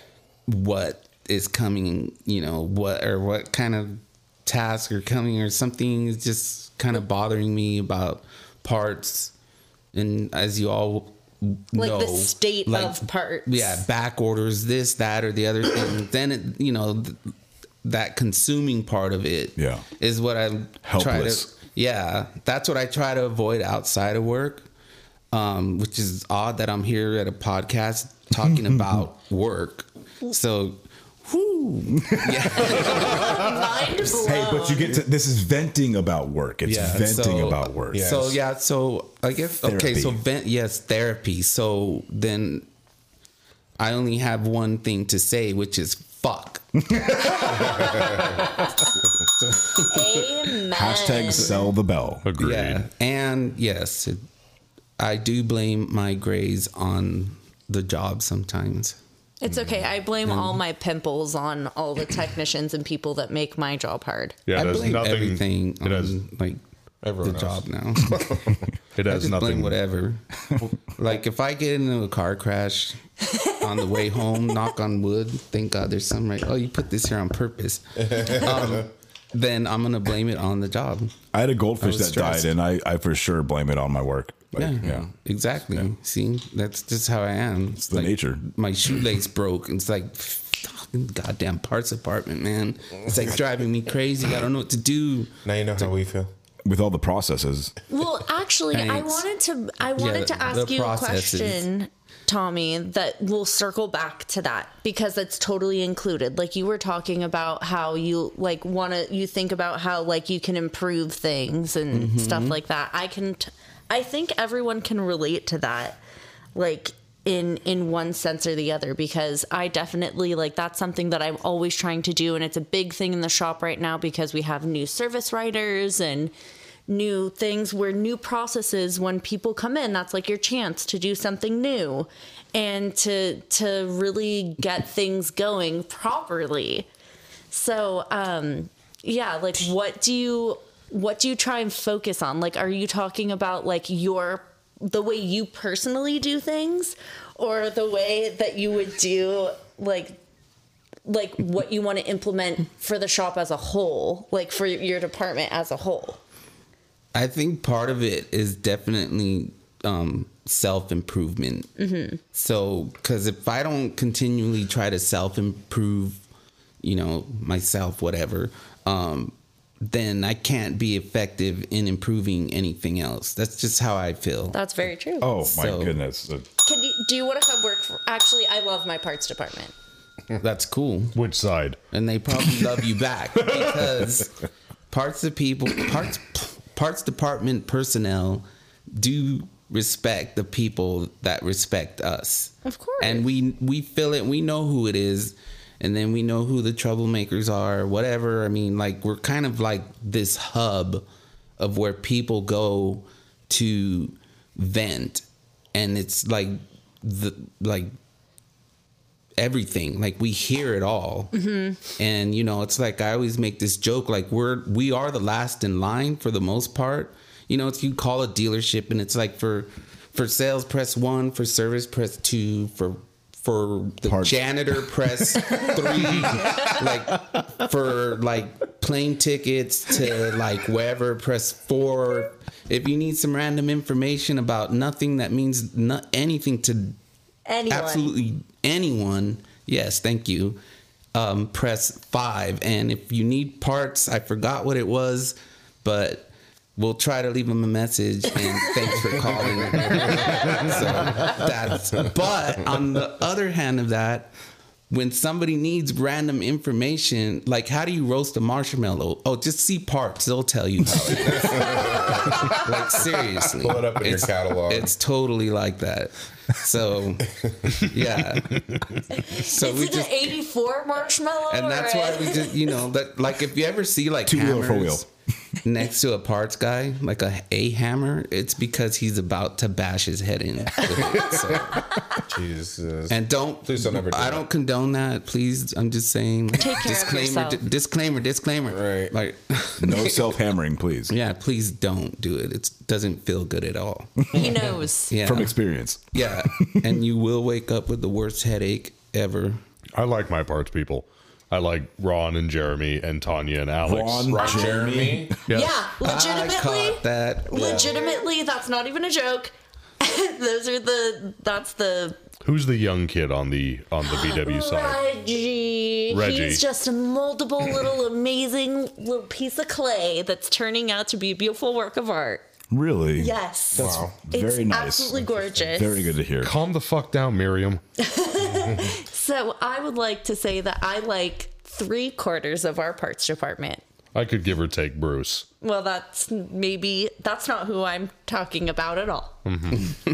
what is coming, you know, what or what kind of task or coming or something is just kind of bothering me about parts, and as you all like know, the state like, of parts. yeah back orders this that or the other thing then it you know th- that consuming part of it Yeah. is what i try to Helpless. yeah that's what i try to avoid outside of work um which is odd that i'm here at a podcast talking about work so whoo Mind blown. Hey, but you get to this is venting about work. It's yeah venting so- about work. so yeah so i guess okay so Therapy. vent yes therapy so then i only have one thing to say which is fuck Amen. Hashtag sell the bell. Agreed. Yeah, and yes, it, I do blame my grades on the job sometimes. It's okay. I Mm. blame all my pimples on all the technicians and people that make my job hard. Yeah, I it has blame nothing. everything It on has. like Everyone the else. job now. It I has just nothing. blame whatever. like if I get into a car crash on the way home, knock on wood. Thank God there's some right. Oh, you put this here on purpose. Um, then I'm gonna blame it on the job. I had a I goldfish was that stressed. died, and I, I for sure blame it on my work. Like, yeah, yeah. exactly. See, that's just how I am. It's the nature. My shoelace broke. It's like fucking goddamn parts apartment, man. It's like driving me crazy. I don't know what to do. Now you know how we feel. With all the processes, Well, actually, I Thanks. wanted to I wanted Yeah, to ask the you processes. a question, Tommy, that we'll circle back to that because that's totally included. Like you were talking about how you like want to you think about how like you can improve things and Mm-hmm. stuff like that. I can t- I think everyone can relate to that. Like in in one sense or the other because I definitely like that's something that I'm always trying to do and it's a big thing in the shop right now because we have new service writers and new things where new processes when people come in that's like your chance to do something new and to to really get things going properly so um yeah like what do you what do you try and focus on like are you talking about like your the way you personally do things or the way that you would do like like what you want to implement for the shop as a whole like for your department as a whole I think part of it is definitely um, self improvement. So, because if I don't continually try to self improve, you know, myself, whatever, um, then I can't be effective in improving anything else. That's just how I feel. That's very true. oh my So- goodness, Can you, do you want to come work for? Actually, I love my parts department. That's cool. Which side? and they probably love you back because parts of people parts parts department personnel do respect the people that respect us Of course. and we we feel it we know who it is and then we know who the troublemakers are whatever i mean like we're kind of like this hub of where people go to vent and it's like the like everything like we hear it all and you know it's like i always make this joke like we're we are the last in line for the most part you know it's you call a dealership and it's like for for sales press one for service press two for for the Hard- janitor press three, like for like plane tickets to like wherever press four. If you need some random information about nothing that means no- anything to Anyone. absolutely anyone, yes, thank you. Um, press five, and if you need parts, I forgot what it was, but we'll try to leave them a message. And thanks for calling. so that's. But on the other hand of that, when somebody needs random information, like how do you roast a marshmallow? Oh, just see parts; they'll tell you. How it is. like seriously, Pull it up in your catalog. It's totally like that. So, yeah. So Is we it just an 84 marshmallow? and that's or why a- we just you know that like if you ever see like Two-wheel or hammers four-wheel? next to a parts guy like a a hammer it's because he's about to bash his head in with it, so. Jesus. and don't Please don't ever do I that. don't condone that please I'm just saying like, Take care of disclaimer yourself. di- disclaimer disclaimer Right. like No self hammering, please. yeah please don't do it it doesn't feel good at all He knows. yeah From experience. yeah and you will wake up with the worst headache ever I like my parts people. I like Ron and Jeremy and Tanya and Alex. Ron Jeremy. Yeah, Ah, I caught legitimately. that Legitimately, that's not even a joke. Those are the. That's the Who's the young kid on the on the BW side? Reggie. Reggie. He's just a moldable little amazing little piece of clay that's turning out to be a beautiful work of art. Really? Yes. Wow. It's Very nice. absolutely gorgeous. Very good to hear. Calm the fuck down, Miriam. So I would like to say that I like three quarters of our parts department. I could give or take Bruce. Well, that's maybe that's not who I'm talking about at all.